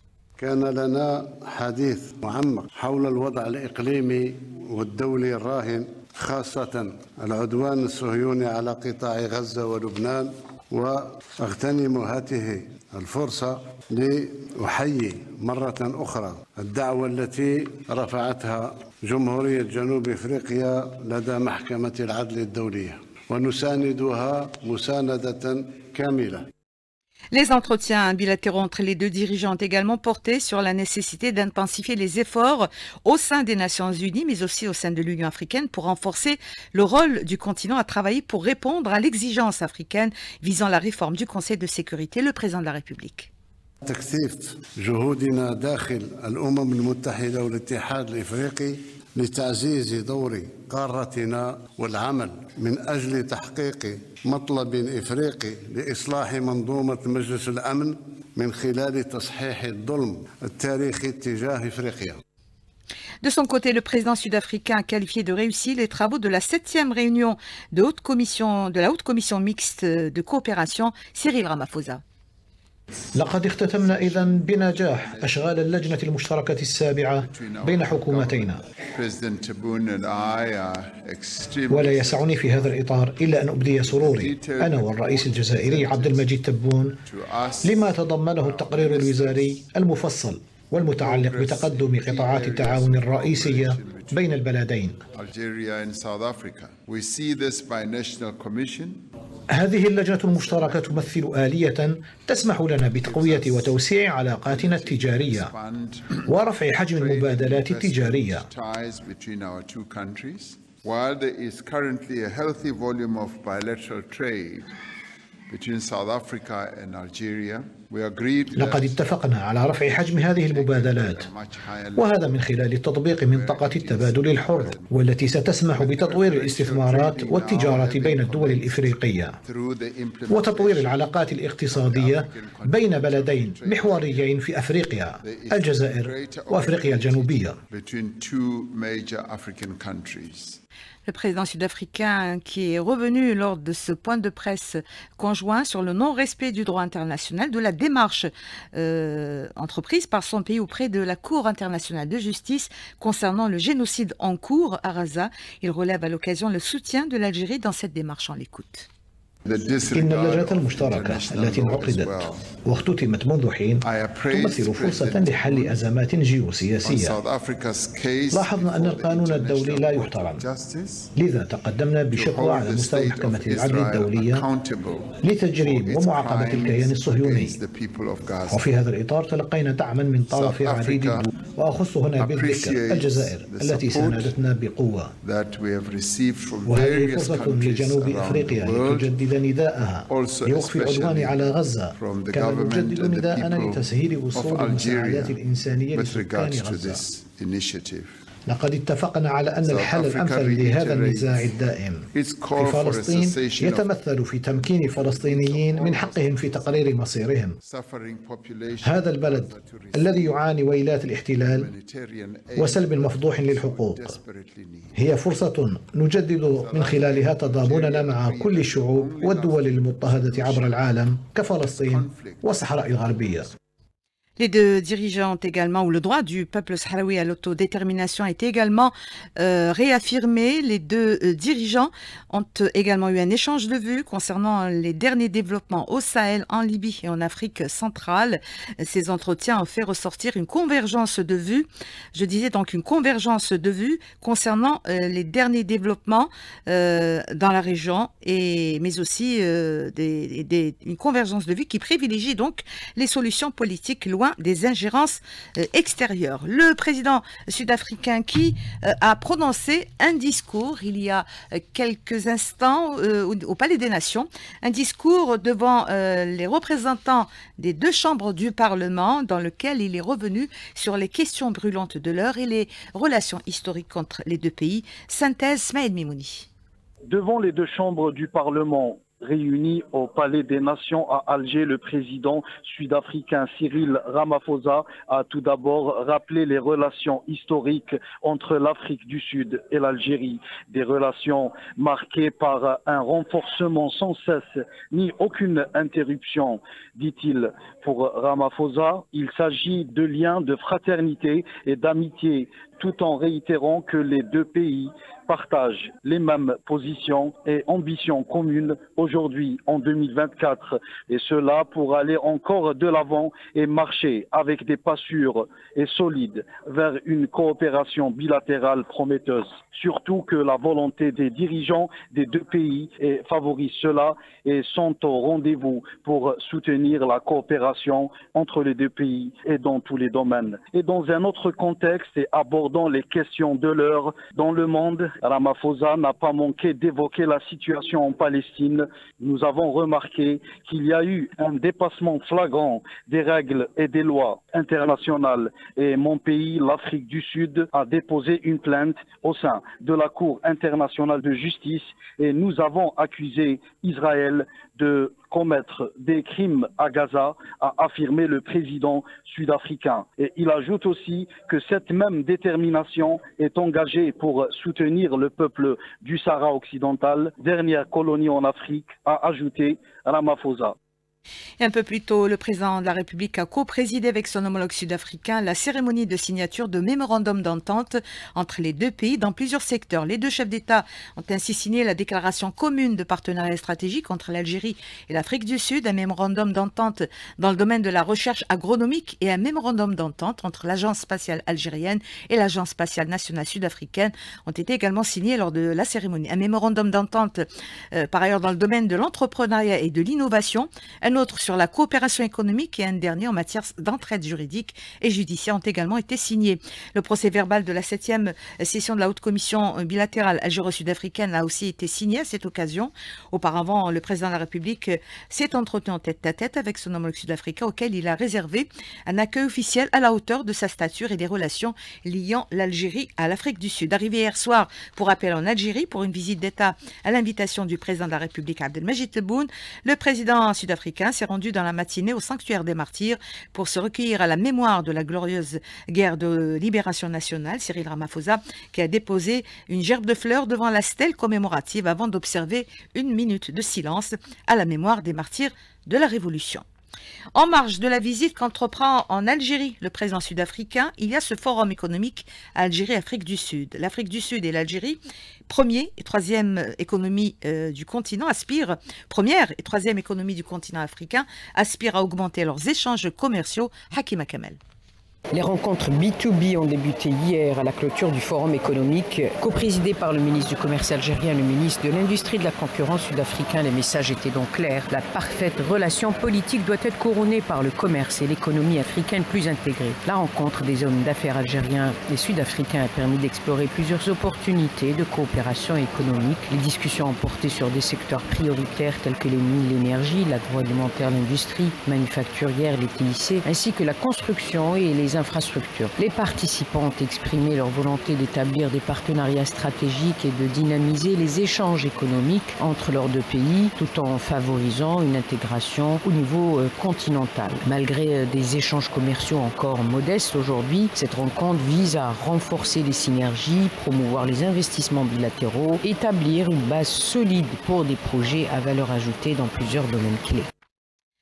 كان لنا حديث معمق حول الوضع الإقليمي والدولي الراهن خاصة العدوان الصهيوني على قطاع غزة ولبنان وأغتنم هذه الفرصة لأحيي مرة أخرى الدعوة التي رفعتها جمهورية جنوب إفريقيا لدى محكمة العدل الدولية ونساندها مساندة كاملة. Les entretiens bilatéraux entre les deux dirigeants ont également porté sur la nécessité d'intensifier les efforts au sein des Nations Unies, mais aussi au sein de l'Union africaine pour renforcer le rôle du continent à travailler pour répondre à l'exigence africaine visant la réforme du Conseil de sécurité, le président de la République. لتعزيز دور قارتنا والعمل من أجل تحقيق مطلب افريقي لاصلاح منظومه مجلس الامن من خلال تصحيح الظلم التاريخي تجاه افريقيا De son côté, le président sud-africain a qualifié de réussi les travaux de la septième réunion de, haute commission, de la haute commission mixte de coopération, Cyril Ramaphosa. لقد اختتمنا إذا بنجاح أشغال اللجنة المشتركة السابعة بين حكومتينا. ولا يسعني في هذا الإطار إلا أن أبدي سروري. أنا والرئيس الجزائري عبد المجيد تبون. لما تضمنه التقرير الوزاري المفصل والمتعلق بتقدم قطاعات التعاون الرئيسية بين البلدين. هذه اللجنة المشتركة تمثل آلية تسمح لنا بتقوية وتوسيع علاقاتنا التجارية ورفع حجم المبادلات التجارية. While there is currently a healthy volume of bilateral trade لقد اتفقنا على رفع حجم هذه المبادلات وهذا من خلال تطبيق منطقة التبادل الحر والتي ستسمح بتطوير الاستثمارات والتجارة بين الدول الإفريقية وتطوير العلاقات الاقتصادية بين بلدين محوريين في أفريقيا الجزائر وأفريقيا الجنوبية. Le président sud-africain qui est revenu lors de ce point de presse conjoint sur le non-respect du droit international, de la démarche euh, entreprise par son pays auprès de la Cour internationale de justice concernant le génocide en cours à Raza. Il relève à l'occasion le soutien de l'Algérie dans cette démarche. en l'écoute. إن اللجنة المشتركة التي انعقدت واختتمت منذ حين تمثل فرصة لحل أزمات جيوسياسية. لاحظنا أن القانون الدولي لا يحترم. لذا تقدمنا بشكوى على مستوى محكمة العدل الدولية لتجريم ومعاقبة الكيان الصهيوني. وفي هذا الإطار تلقينا دعما من طرف عديد الدول وأخص هنا بالذكر الجزائر التي ساندتنا بقوة. وهذه فرصة لجنوب أفريقيا لتجدد نداءها لوقف العدوان على غزة. كما نجدد نداءنا لتسهيل وصول المساعدات الإنسانية لسكان غزة. لقد اتفقنا على أن الحل الأمثل لهذا النزاع الدائم. في فلسطين يتمثل في تمكين الفلسطينيين من حقهم في تقرير مصيرهم. هذا البلد الذي يعاني ويلات الاحتلال وسلب مفضوح للحقوق. هي فرصة نجدد من خلالها تضامننا مع كل الشعوب والدول المضطهدة عبر العالم كفلسطين والصحراء الغربية. Les deux dirigeants ont également, ou le droit du peuple sahraoui à l'autodétermination a été également euh, réaffirmé. Les deux euh, dirigeants ont également eu un échange de vues concernant les derniers développements au Sahel, en Libye et en Afrique centrale. Ces entretiens ont fait ressortir une convergence de vues. Je disais donc une convergence de vues concernant euh, les derniers développements dans la région, mais aussi une convergence de vues qui privilégie donc les solutions politiques loin des ingérences euh, extérieures. Le président sud-africain qui euh, a prononcé un discours il y a euh, quelques instants au Palais des Nations, un discours devant les représentants des deux chambres du Parlement dans lequel il est revenu sur les questions brûlantes de l'heure et les relations historiques entre les deux pays. Synthèse Smaïd Mimouni. Devant les deux chambres du Parlement, réunis au Palais des Nations à Alger, le président sud-africain Cyril Ramaphosa a tout d'abord rappelé les relations historiques entre l'Afrique du Sud et l'Algérie, des relations marquées par un renforcement sans cesse ni aucune interruption, dit-il. Pour Ramaphosa, il s'agit de liens de fraternité et d'amitié tout en réitérant que les deux pays partagent les mêmes positions et ambitions communes aujourd'hui en 2024 et cela pour aller encore de l'avant et marcher avec des pas sûrs et solides vers une coopération bilatérale prometteuse. Surtout que la volonté des dirigeants des deux pays favorise cela et sont au rendez-vous pour soutenir la coopération entre les deux pays et dans tous les domaines. Et dans un autre contexte et abordant les questions de l'heure dans le monde, Ramaphosa n'a pas manqué d'évoquer la situation en Palestine. Nous avons remarqué qu'il y a eu un dépassement flagrant des règles et des lois internationales. Et mon pays, l'Afrique du Sud, a déposé une plainte au sein de la Cour internationale de justice. Et nous avons accusé Israël de commettre des crimes à Gaza, a affirmé le président sud-africain. Et il ajoute aussi que cette même détermination est engagée pour soutenir le peuple du Sahara occidental, dernière colonie en Afrique, a ajouté Ramaphosa. Un peu plus tôt, le président de la République a co-présidé avec son homologue sud-africain la cérémonie de signature de mémorandum d'entente entre les deux pays dans plusieurs secteurs. Les deux chefs d'État ont ainsi signé la déclaration commune de partenariat stratégique entre l'Algérie et l'Afrique du Sud, un mémorandum d'entente dans le domaine de la recherche agronomique et un mémorandum d'entente entre l'Agence spatiale algérienne et l'Agence spatiale nationale sud-africaine ont été également signés lors de la cérémonie. Un mémorandum d'entente, euh, par ailleurs, dans le domaine de l'entrepreneuriat et de l'innovation, un autre sur la coopération économique et un dernier en matière d'entraide juridique et judiciaire ont également été signés. Le procès verbal de la septième session de la haute commission bilatérale algéro-sud-africaine a aussi été signé à cette occasion. Auparavant, le président de la République s'est entretenu en tête à tête avec son homologue sud-africain auquel il a réservé un accueil officiel à la hauteur de sa stature et des relations liant l'Algérie à l'Afrique du Sud. Arrivé hier soir pour appel en Algérie pour une visite d'État à l'invitation du président de la République Abdelmajid Tebboune, le président sud-africain s'est rendu dans la matinée au sanctuaire des martyrs pour se recueillir à la mémoire de la glorieuse guerre de libération nationale. Cyril Ramaphosa qui a déposé une gerbe de fleurs devant la stèle commémorative avant d'observer une minute de silence à la mémoire des martyrs de la Révolution. En marge de la visite qu'entreprend en Algérie le président sud-africain, il y a ce forum économique Algérie-Afrique du Sud. L'Afrique du Sud et l'Algérie, première et troisième économie euh, du continent, aspirent, première et troisième économie du continent africain, aspirent à augmenter leurs échanges commerciaux. Hakim Kamel. Les rencontres B2B ont débuté hier à la clôture du forum économique. Co-présidé par le ministre du Commerce algérien, le ministre de l'Industrie de la Concurrence sud-africain, les messages étaient donc clairs. La parfaite relation politique doit être couronnée par le commerce et l'économie africaine plus intégrée. La rencontre des hommes d'affaires algériens et sud-africains a permis d'explorer plusieurs opportunités de coopération économique. Les discussions ont porté sur des secteurs prioritaires tels que les mines, l'énergie, l'agroalimentaire, l'industrie manufacturière, les TIC, ainsi que la construction et les infrastructures. Les participants ont exprimé leur volonté d'établir des partenariats stratégiques et de dynamiser les échanges économiques entre leurs deux pays tout en favorisant une intégration au niveau euh, continental. Malgré euh, des échanges commerciaux encore modestes aujourd'hui, cette rencontre vise à renforcer les synergies, promouvoir les investissements bilatéraux, établir une base solide pour des projets à valeur ajoutée dans plusieurs domaines clés.